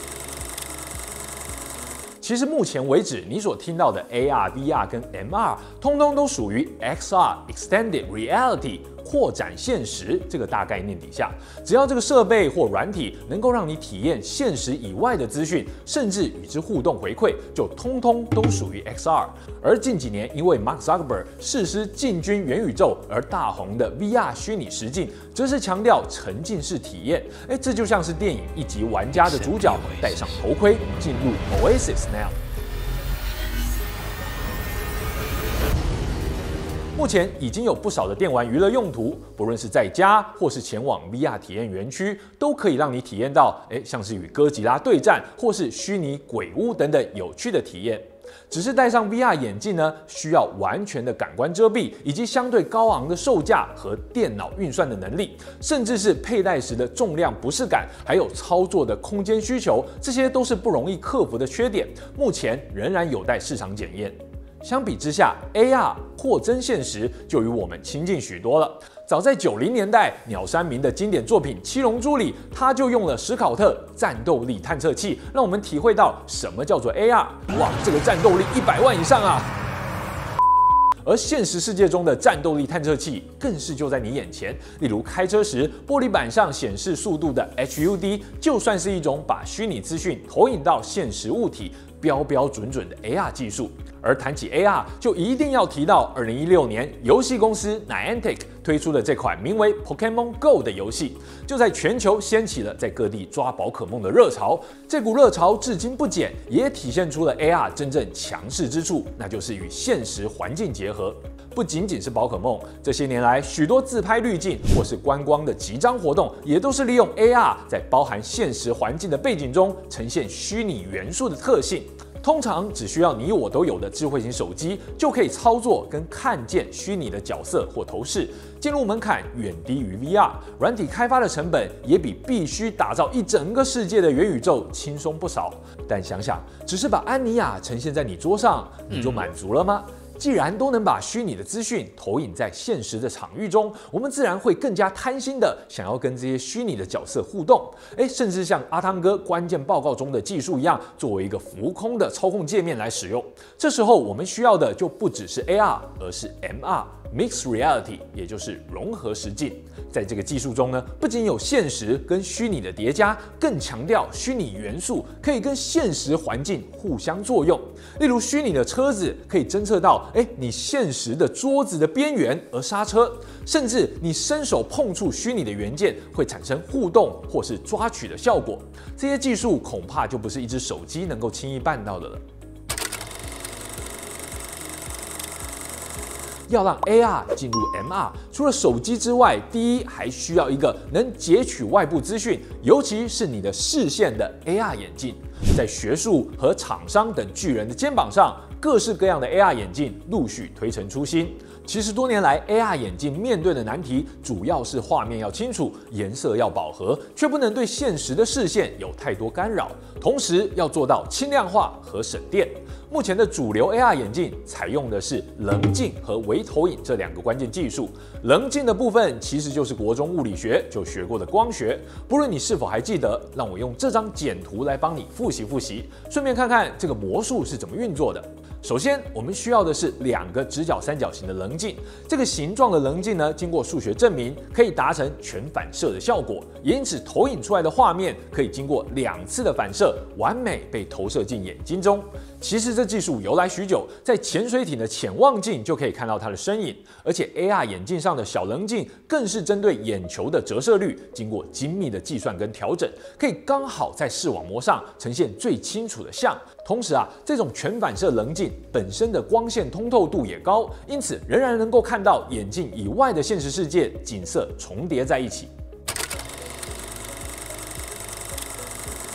其实目前为止，你所听到的 AR、VR 跟 MR，通通都属于 XR（Extended Reality）。扩展现实这个大概念底下，只要这个设备或软体能够让你体验现实以外的资讯，甚至与之互动回馈，就通通都属于 XR。而近几年因为 Mark Zuckerberg 誓师进军元宇宙而大红的 VR 虚拟实境，则是强调沉浸式体验。哎，这就像是电影一级玩家的主角戴上头盔进入 Oasis 那样。目前已经有不少的电玩娱乐用途，不论是在家或是前往 VR 体验园区，都可以让你体验到，诶，像是与哥吉拉对战，或是虚拟鬼屋等等有趣的体验。只是戴上 VR 眼镜呢，需要完全的感官遮蔽，以及相对高昂的售价和电脑运算的能力，甚至是佩戴时的重量不适感，还有操作的空间需求，这些都是不容易克服的缺点。目前仍然有待市场检验。相比之下，AR 扩增现实就与我们亲近许多了。早在九零年代，鸟山明的经典作品《七龙珠》里，他就用了史考特战斗力探测器，让我们体会到什么叫做 AR。哇，这个战斗力一百万以上啊！而现实世界中的战斗力探测器更是就在你眼前，例如开车时玻璃板上显示速度的 HUD，就算是一种把虚拟资讯投影到现实物体。标标准准的 AR 技术，而谈起 AR，就一定要提到二零一六年游戏公司 Niantic 推出的这款名为 Pokemon Go 的游戏，就在全球掀起了在各地抓宝可梦的热潮。这股热潮至今不减，也体现出了 AR 真正强势之处，那就是与现实环境结合。不仅仅是宝可梦，这些年来许多自拍滤镜或是观光的集章活动，也都是利用 AR 在包含现实环境的背景中呈现虚拟元素的特性。通常只需要你我都有的智慧型手机，就可以操作跟看见虚拟的角色或头饰。进入门槛远低于 VR，软体开发的成本也比必须打造一整个世界的元宇宙轻松不少。但想想，只是把安妮亚呈现在你桌上，你就满足了吗？既然都能把虚拟的资讯投影在现实的场域中，我们自然会更加贪心的想要跟这些虚拟的角色互动，诶，甚至像阿汤哥关键报告中的技术一样，作为一个浮空的操控界面来使用。这时候我们需要的就不只是 AR，而是 MR。Mixed Reality，也就是融合实境，在这个技术中呢，不仅有现实跟虚拟的叠加，更强调虚拟元素可以跟现实环境互相作用。例如，虚拟的车子可以侦测到，哎，你现实的桌子的边缘而刹车，甚至你伸手碰触虚拟的元件会产生互动或是抓取的效果。这些技术恐怕就不是一只手机能够轻易办到的了。要让 AR 进入 MR，除了手机之外，第一还需要一个能截取外部资讯，尤其是你的视线的 AR 眼镜。在学术和厂商等巨人的肩膀上，各式各样的 AR 眼镜陆续推陈出新。其实多年来，AR 眼镜面对的难题主要是画面要清楚，颜色要饱和，却不能对现实的视线有太多干扰，同时要做到轻量化和省电。目前的主流 AR 眼镜采用的是棱镜和微投影这两个关键技术。棱镜的部分其实就是国中物理学就学过的光学，不论你是否还记得，让我用这张简图来帮你复习复习，顺便看看这个魔术是怎么运作的。首先，我们需要的是两个直角三角形的棱镜。这个形状的棱镜呢，经过数学证明，可以达成全反射的效果，因此投影出来的画面可以经过两次的反射，完美被投射进眼睛中。其实这技术由来许久，在潜水艇的潜望镜就可以看到它的身影，而且 AR 眼镜上的小棱镜更是针对眼球的折射率，经过精密的计算跟调整，可以刚好在视网膜上呈现最清楚的像。同时啊，这种全反射棱镜本身的光线通透度也高，因此仍然能够看到眼镜以外的现实世界景色重叠在一起。